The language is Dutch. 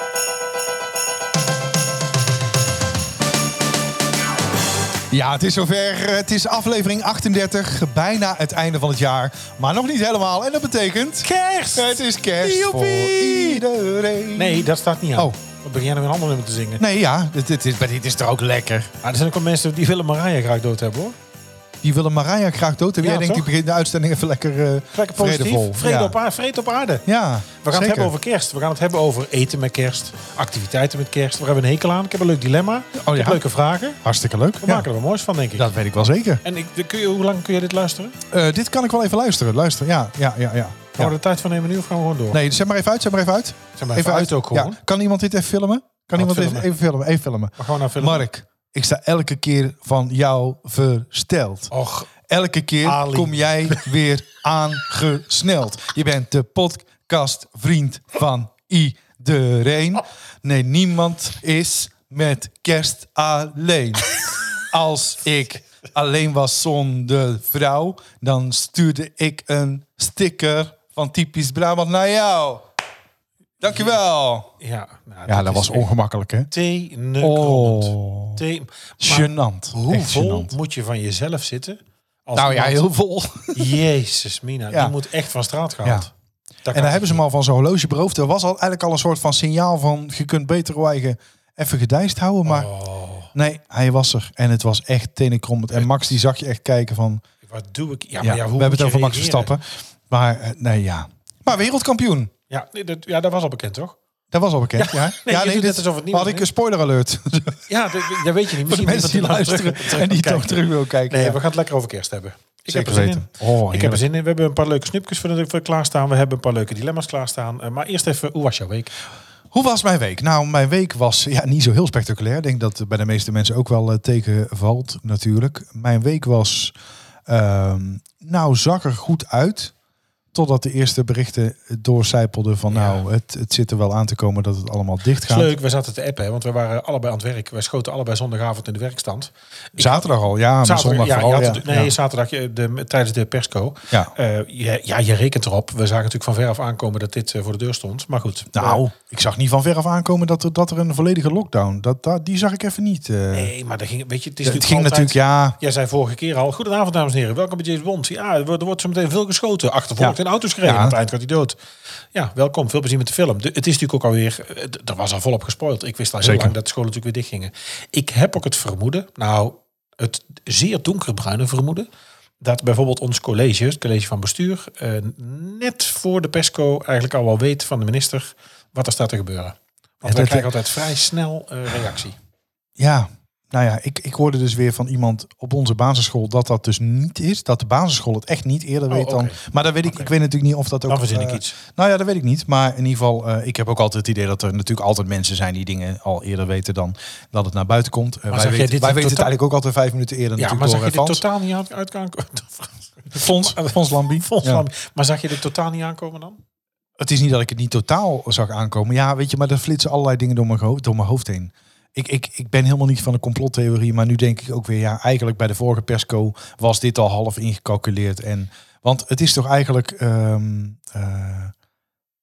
Ja, het is zover. Het is aflevering 38, bijna het einde van het jaar. Maar nog niet helemaal. En dat betekent... Kerst! Het is kerst Joepie! voor iedereen. Nee, dat staat niet aan. Oh. Dan begin jij nou weer een ander nummer te zingen. Nee, ja. Dit, dit is, maar dit is toch ook lekker. Maar er zijn ook wel mensen die willen Mariah graag dood hebben hoor. Die willen Mariah graag dood. En jij Ja, denkt, die toch? begint de uitzending even lekker, eh, Lekker positief. vredevol. Vrede, ja. op aarde, vrede op aarde. Ja, We gaan We gaan het hebben over kerst. We gaan het hebben over eten met kerst. Activiteiten met kerst. We hebben een hekel aan. Ik heb een leuk dilemma. Ik heb Oh, ja? leuke vragen. Hartstikke leuk. We Ja, maken er wel moois van denk ik. Dat weet ik wel zeker. En ik, de- kun je, hoe lang kun je dit luisteren? Gaan Eh, dit kan ik wel even luisteren. Luisteren, ja. ja, ja, ja. we ja. er tijd van nemen nu of gaan we gewoon door? Nee, zet maar even uit, zet maar even uit. Zijn wij even uit ook gewoon? Ja. Kan iemand dit even filmen? Kan iemand filmen? Even, even filmen? Even filmen. Maar gewoon naar film. Mark, ik sta elke keer van jou versteld. Och, Elke keer Ali. kom jij weer aangesneld. Je bent de podcastvriend van iedereen. Nee, niemand is met kerst alleen. Als ik alleen was zonder vrouw, dan stuurde ik een sticker van typisch Brabant naar jou. Dankjewel. ja. Nou, Ja, dit dat is was echt ongemakkelijk, hè? tenenkrommend. Oh, Te- Maar gênant. Hoe Echt vol gênant. moet je van jezelf zitten? Als Nou ja, iemand- heel vol. Jezus, Mina, Ja. die moet echt van straat gehaald. Ja. Dat kan En daar hebben ze niet. hem al van zo'n horloge beroofd. Er was al eigenlijk al een soort van signaal van... je kunt beter wel eigen even gedijst houden. Maar Oh, nee, hij was er. En het was echt tenenkrommend. En Max die zag je echt kijken van... wat doe ik? Ja, Ja, maar ja, we hebben hoe moet het je over Max reageren? Verstappen. Maar eh, nee, ja. Maar wereldkampioen. Ja, nee, dat, ja, dat was al bekend, toch? Dat was al bekend, ja. nee, je doet net alsof het nieuws had ik is. een spoiler alert. Ja, dat, dat weet je niet. Voor de Misschien mensen die iemand er luisteren terug- terug en die kan toch kijken. terug wil kijken. Nee, ja. we gaan het lekker over kerst hebben. Ik Zeker heb er zin weten. in. Oh, ik heb heerlijk. er zin in. We hebben een paar leuke snipjes voor, natuurlijk voor klaarstaan. We hebben een paar leuke dilemma's klaarstaan. Eh, maar eerst even, hoe was jouw week? Hoe was mijn week? Nou, mijn week was ja, niet zo heel spectaculair. Ik denk dat het bij de meeste mensen ook wel eh, tegenvalt, natuurlijk. Mijn week was, ehm, nou, zag er goed uit. Totdat de eerste berichten doorcijpelden van, Ja. nou, het, het zit er wel aan te komen dat het allemaal dicht Het is gaat. leuk, we zaten te appen, hè, want we waren allebei aan het werk. Wij schoten allebei zondagavond in de werkstand. Zaterdag al, ja, maar zondag ja, je vooral. had Ja, het- nee, ja. zaterdag eh, de, tijdens de persco. Ja. Eh, ja, ja, je rekent erop. We zagen natuurlijk van ver af aankomen dat dit eh, voor de deur stond. Maar goed. Nou, ik zag niet van ver af aankomen dat er, dat er een volledige lockdown, dat, dat, die zag ik even niet. eh. Eh, nee, maar dat ging, weet je, het is het ging natuurlijk, altijd- ja, Jij zei vorige keer al, goedenavond dames en heren, welkom bij James Bond. Ja, er wordt, er wordt zo meteen veel geschoten, achtervolgd Ja. in auto's gereden, Ja. aan het eind gaat hij dood. Ja, welkom, veel plezier met de film. De- het is natuurlijk ook alweer, eh, d- er was al volop gespoild. Ik wist al heel Zeker. lang dat de scholen natuurlijk weer dichtgingen. Ik heb ook het vermoeden, nou, het zeer donkerbruine vermoeden, dat bijvoorbeeld ons college, het college van bestuur, eh, net voor de PESCO eigenlijk al wel weet van de minister wat er staat te gebeuren. Want dat- wij krijgen altijd vrij snel eh, reactie. Ja, nou ja, ik, ik hoorde dus weer van iemand op onze basisschool dat dat dus niet is. Dat de basisschool het echt niet eerder Oh, weet dan. oké. Maar dat weet ik, ik weet natuurlijk niet of dat ook. Dan verzin ik eh, iets. Nou ja, dat weet ik niet. Maar in ieder geval, eh, ik heb ook altijd het idee dat er natuurlijk altijd mensen zijn die dingen al eerder weten dan dat het naar buiten komt. Eh, zag wij jij weten, dit wij in weten het totaal? eigenlijk ook altijd vijf minuten eerder. Ja, maar natuurlijk zag je door, dit eh, Frans. totaal niet aan- uitkomen? Fons, Fons Lambie. Volgens Ja. mij. Maar zag je dit totaal niet aankomen dan? Het is niet dat ik het niet totaal zag aankomen. Ja, weet je, maar er flitsen allerlei dingen door mijn, geho- door mijn hoofd heen. Ik, ik, ik ben helemaal niet van de complottheorie, maar nu denk ik ook weer, ja, eigenlijk bij de vorige persco was dit al half ingecalculeerd. En, want het is toch eigenlijk, ehm, eh,